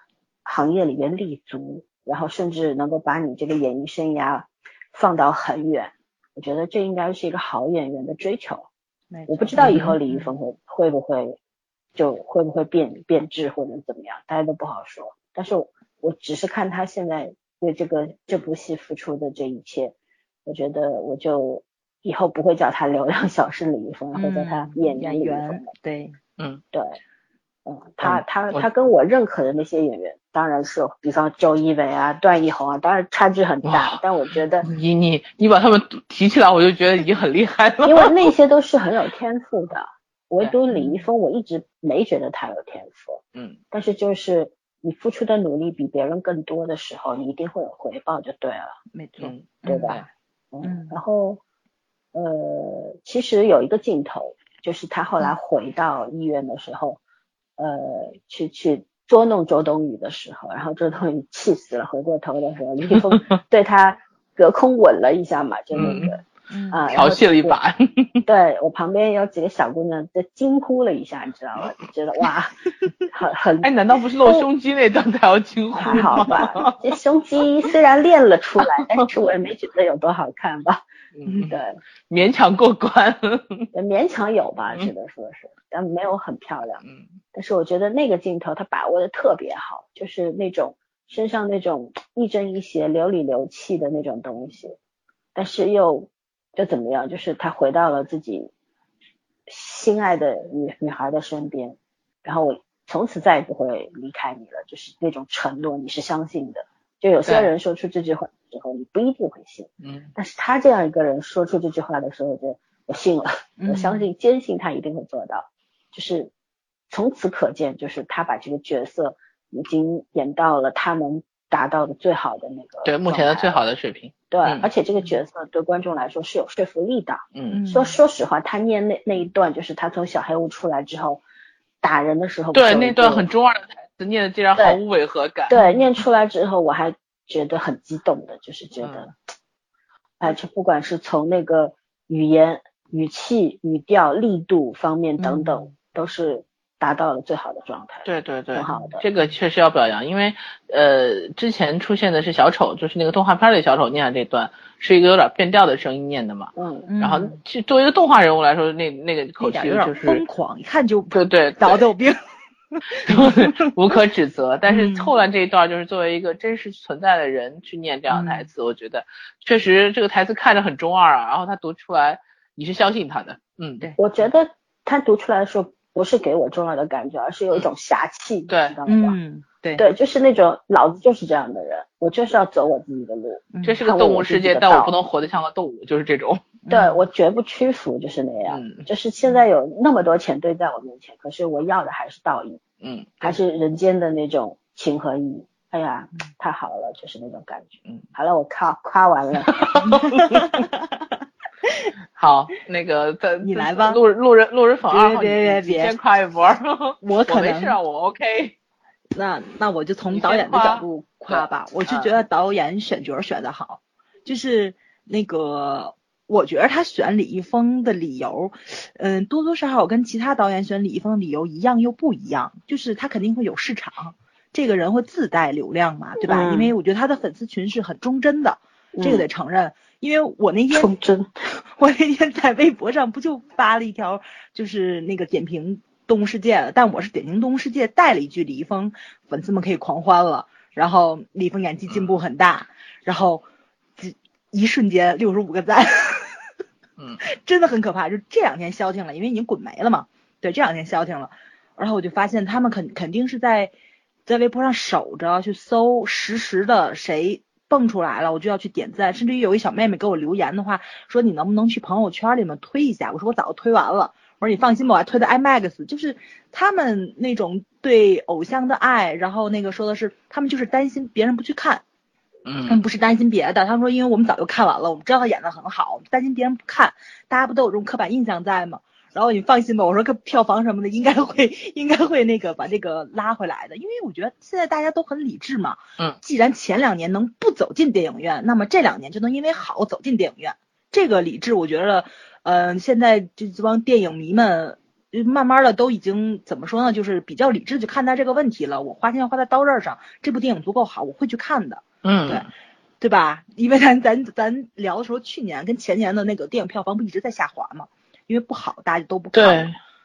行业里面立足，然后甚至能够把你这个演艺生涯放到很远。我觉得这应该是一个好演员的追求。我不知道以后嗯李易峰会会不会就会不会变变质或者怎么样，大家都不好说。但是我我只是看他现在为这个这部戏付出的这一切，我觉得我就以后不会叫他流量小生李易峰，会叫他嗯演员李易峰。对，嗯对，嗯，他他他跟我认可的那些演员，当然是比方周一围啊、段奕宏啊，当然差距很大，但我觉得你你你把他们提起来，我就觉得已经很厉害了。因为 那些都是很有天赋的，唯独李易峰，我一直没觉得他有天赋。嗯但是就是你付出的努力比别人更多的时候，你一定会有回报，就对了，没错，嗯，对吧？嗯。嗯，然后呃，其实有一个镜头，就是他后来回到医院的时候，呃，去去捉弄周冬雨的时候，然后周冬雨气死了，回过头的时候，李易峰 对他隔空吻了一下嘛，就那个。嗯啊，然调戏了一把。对我旁边有几个小姑娘就惊呼了一下，你知道吗？就觉得哇，很很哎，难道不是露胸肌那段才要惊呼还好？吧？这胸肌虽然练了出来，但是我也没觉得有多好看吧？嗯，对，勉强过关。勉强有吧，嗯只能说是，但没有很漂亮。嗯但是我觉得那个镜头他把握的特别好，就是那种身上那种亦正亦邪、流里流气的那种东西，但是又就怎么样？就是他回到了自己心爱的女女孩的身边，然后我从此再也不会离开你了，就是那种承诺，你是相信的。就有些人说出这句话的时候，你不一定会信，嗯但是他这样一个人说出这句话的时候，就我信了，嗯我相信，坚信他一定会做到。就是从此可见，就是他把这个角色已经演到了他能达到的最好的那个对，目前的最好的的水平。对，嗯而且这个角色对观众来说是有说服力的。嗯，说说实话，他念那那一段，就是他从小黑屋出来之后打人的时候，对，那段很中二的台词，念的竟然毫无违和感。对，念出来之后我还觉得很激动的，就是觉嗯得，哎，就不管是从那个语言、语气、语调、力度方面等等，都是达到了最好的状态。对对对挺好的，这个确实要表扬，因为呃，之前出现的是小丑，就是那个动画片里小丑念的这段，是一个有点变调的声音念的嘛。嗯，嗯然后，其实作为一个动画人物来说，那那个口那点有点气就是疯狂，一看就对对对脑子有病。无可指责。但是嗯后来这一段就是作为一个真实存在的人去念这样的台词，我觉得确实这个台词看着很中二啊，然后他读出来你是相信他的，嗯，对我觉得他读出来的时候，不是给我重要的感觉，而是有一种侠气，对你知道吗？嗯，对，对，就是那种老子就是这样的人，我就是要走我自己的路，嗯这是个动物世界，但我不能活得像个动物，就是这种。对我绝不屈服，就是那样。嗯就是现在有那么多钱堆在我面前，可是我要的还是道义，嗯，还是人间的那种情和义。哎呀，太好了，就是那种感觉。嗯，好了，我夸夸完了。好，那个在你来吧路路人路人粉二号，别别别别先夸一波。我可能没事啊，我 OK。那那我就从导演的角度夸吧，我就嗯觉得导演选角选的好，就是那个我觉得他选李易峰的理由，嗯，多多少少跟其他导演选李易峰的理由一样又不一样，就是他肯定会有市场，这个人会自带流量嘛，对吧？嗯因为我觉得他的粉丝群是很忠贞的，这个得承认。因为我那天我那天在微博上不就发了一条，就是那个点评《动物世界》的，但我是点评《动物世界》带了一句李易峰，粉丝们可以狂欢了。然后李易峰演技进步很大，然后一一瞬间六十五个赞，嗯，真的很可怕。就这两天消停了，因为已经滚没了嘛。对，这两天消停了，然后我就发现他们肯肯定是在在微博上守着去搜实时的谁蹦出来了，我就要去点赞。甚至于有一小妹妹给我留言的话，说你能不能去朋友圈里面推一下？我说我早就推完了。我说你放心吧，我还推的 IMAX，就是他们那种对偶像的爱，然后那个说的是他们就是担心别人不去看，嗯他们嗯不是担心别的，他们说因为我们早就看完了，我们知道他演的很好，我们担心别人不看，大家不都有这种刻板印象在吗？然后你放心吧，我说个票房什么的应该会应该会那个把这个拉回来的，因为我觉得现在大家都很理智嘛。嗯，既然前两年能不走进电影院，那么这两年就能因为好走进电影院。这个理智，我觉得，呃，现在这这帮电影迷们，呃慢慢的都已经怎么说呢，就是比较理智去看待这个问题了。我花钱要花在刀刃上，这部电影足够好，我会去看的。嗯，对对吧？因为咱咱咱聊的时候，去年跟前年的那个电影票房不一直在下滑嘛，因为不好，大家都不看对。